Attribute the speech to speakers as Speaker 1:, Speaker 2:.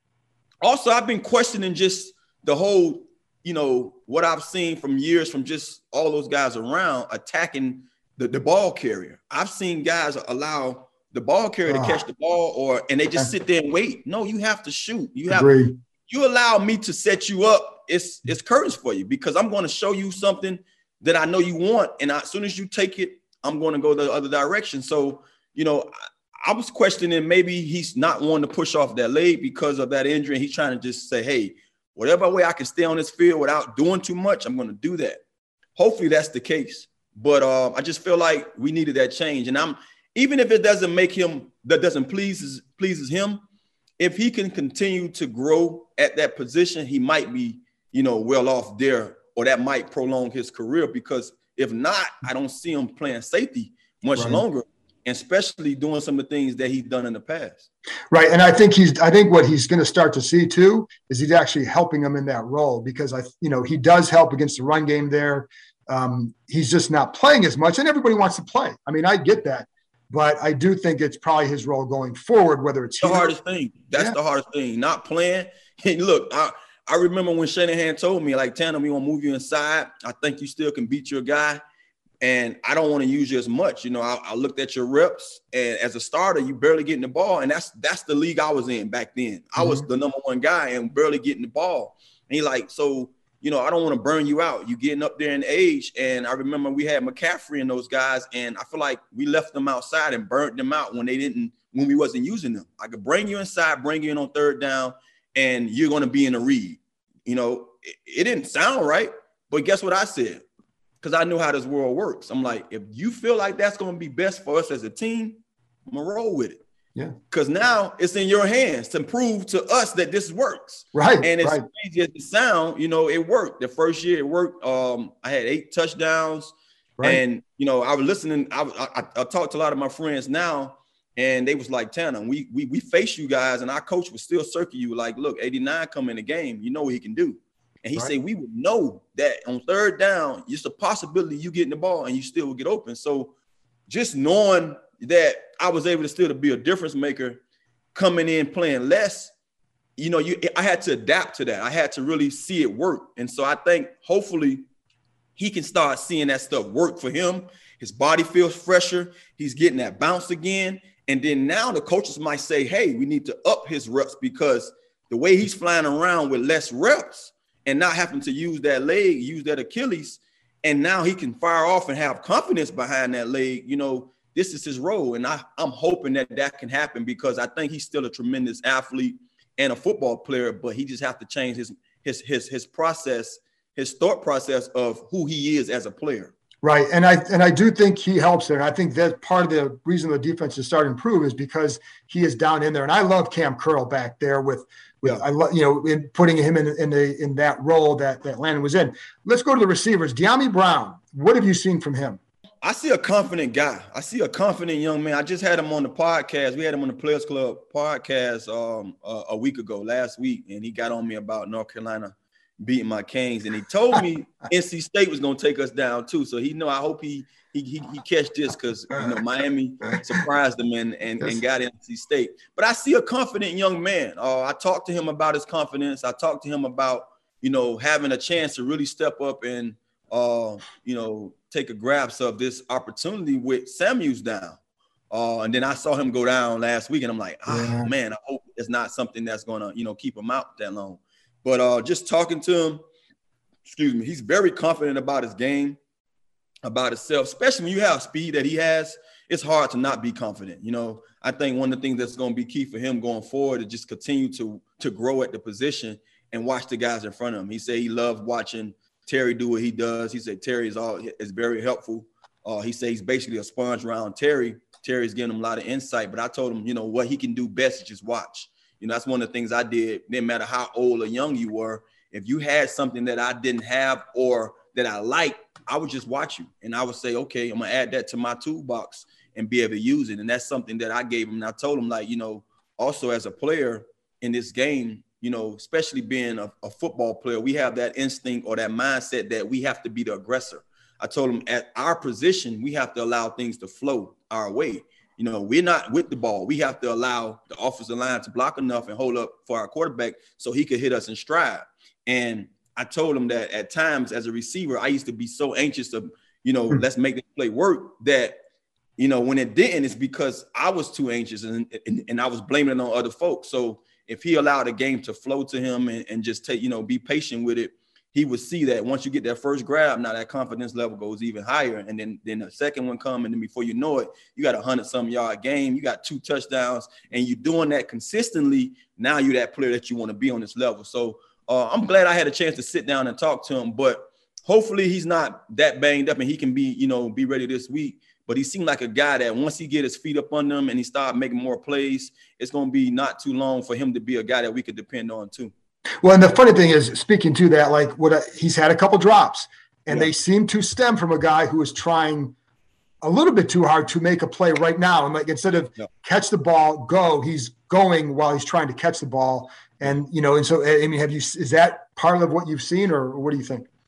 Speaker 1: also I've been questioning just the whole, you know, what I've seen from years from just all those guys around attacking the, the ball carrier. I've seen guys allow the ball carrier to ah. catch the ball or and they just sit there and wait. No, you have to shoot. You have Agreed. you allow me to set you up. It's it's courage for you because I'm going to show you something that I know you want, and I, as soon as you take it, I'm going to go the other direction. So you know, I, I was questioning maybe he's not wanting to push off that leg because of that injury. And he's trying to just say, hey, whatever way I can stay on this field without doing too much, I'm going to do that. Hopefully that's the case. But uh, I just feel like we needed that change, and I'm even if it doesn't make him that doesn't pleases pleases him, if he can continue to grow at that position, he might be, you know, well off there, or that might prolong his career. Because if not, I don't see him playing safety much right. longer, especially doing some of the things that he's done in the past.
Speaker 2: Right, and I think he's. I think what he's going to start to see too is he's actually helping him in that role because I, you know, he does help against the run game there. Um, he's just not playing as much, and everybody wants to play. I mean, I get that but I do think it's probably his role going forward, whether it's
Speaker 1: the hardest thing. That's yeah. the hardest thing. Not playing. And look, I, I remember when Shanahan told me, like, Tanner, we want to move you inside. I think you still can beat your guy. And I don't want to use you as much. You know, I, I, looked at your reps, and as a starter, you barely getting the ball. And that's that's the league I was in back then. Mm-hmm. I was mm-hmm. the number one guy and barely getting the ball. And he like, so you know, I don't want to burn you out. You getting up there in age. And I remember we had McCaffrey and those guys, and I feel like we left them outside and burnt them out when they didn't, when we wasn't using them. I could bring you inside, bring you in on third down, and you're going to be in a read. You know, it, it didn't sound right, but guess what I said? Because I knew how this world works. I'm like, if you feel like that's going to be best for us as a team, I'm gonna roll with it.
Speaker 2: Yeah.
Speaker 1: Because now it's in your hands to prove to us that this works.
Speaker 2: Right.
Speaker 1: And it's
Speaker 2: right.
Speaker 1: crazy as it sound, you know, it worked. The first year it worked. Um, I had eight touchdowns. Right. And you know, I was listening. I, I I talked to a lot of my friends now, and they was like, Tanner, we we we face you guys, and our coach would still circle you like, look, 89 come in the game, you know what he can do. And he right. said, we would know that on third down, it's a possibility you getting the ball and you still will get open. So just knowing that I was able to still to be a difference maker coming in playing less, you know, you I had to adapt to that. I had to really see it work. And so I think hopefully he can start seeing that stuff work for him. His body feels fresher. He's getting that bounce again. And then now the coaches might say, hey, we need to up his reps because the way he's flying around with less reps and not having to use that leg, use that Achilles, and now he can fire off and have confidence behind that leg, you know, this is his role. And I, I'm hoping that that can happen because I think he's still a tremendous athlete and a football player, but he just have to change his his his his process, his thought process of who he is as a player.
Speaker 2: Right, and I and I do think he helps there. And I think that part of the reason the defense is starting to improve is because he is down in there. And I love Cam Curl back there with with yeah. I love you know in putting him in in the in that role that that Landon was in. Let's go to the receivers. Dyami Brown. What have you seen from him?
Speaker 1: I see a confident guy. I see a confident young man. I just had him on the podcast. We had him on the Players Club podcast um, a, a week ago, last week, and he got on me about North Carolina beating my Canes, and he told me NC State was going to take us down too. So he know. I hope he he he, he catch this because you know Miami surprised him and and, and got NC State. But I see a confident young man. Uh, I talked to him about his confidence. I talked to him about you know having a chance to really step up and uh, you know take a grasp of this opportunity with Samuels down. Uh, and then I saw him go down last week, and I'm like, oh yeah. man, I hope it's not something that's gonna, you know, keep him out that long. But uh, just talking to him, excuse me, he's very confident about his game, about himself, especially when you have speed that he has. It's hard to not be confident. You know, I think one of the things that's going to be key for him going forward is just continue to to grow at the position and watch the guys in front of him. He said he loved watching Terry do what he does. He said Terry is all is very helpful. Uh, he said he's basically a sponge around Terry. Terry's giving him a lot of insight, but I told him, you know, what he can do best is just watch. You know, that's one of the things I did. Didn't matter how old or young you were. If you had something that I didn't have or that I like, I would just watch you and I would say, okay, I'm gonna add that to my toolbox and be able to use it. And that's something that I gave him. And I told him, like, you know, also as a player in this game, you know, especially being a, a football player, we have that instinct or that mindset that we have to be the aggressor. I told him at our position, we have to allow things to flow our way. You know, we're not with the ball. We have to allow the offensive line to block enough and hold up for our quarterback so he could hit us in stride. And I told him that at times as a receiver, I used to be so anxious to, you know, hmm. let's make this play work that, you know, when it didn't, it's because I was too anxious and, and, and I was blaming it on other folks. So if he allowed the game to flow to him and, and just take, you know, be patient with it, he would see that once you get that first grab, now that confidence level goes even higher. And then then the second one come, and then before you know it, you got a hundred some yard game, you got two touchdowns, and you're doing that consistently. Now you're that player that you want to be on this level. So uh, I'm glad I had a chance to sit down and talk to him. But hopefully he's not that banged up and he can be, you know, be ready this week. But he seemed like a guy that once he get his feet up on them and he start making more plays, it's going to be not too long for him to be a guy that we could depend on too.
Speaker 2: Well, and the funny thing is, speaking to that, like what a, he's had a couple drops, and yeah. they seem to stem from a guy who is trying a little bit too hard to make a play right now. And like instead of yeah. catch the ball, go, he's going while he's trying to catch the ball. And you know, and so I mean, have you is that part of what you've seen, or what do you think?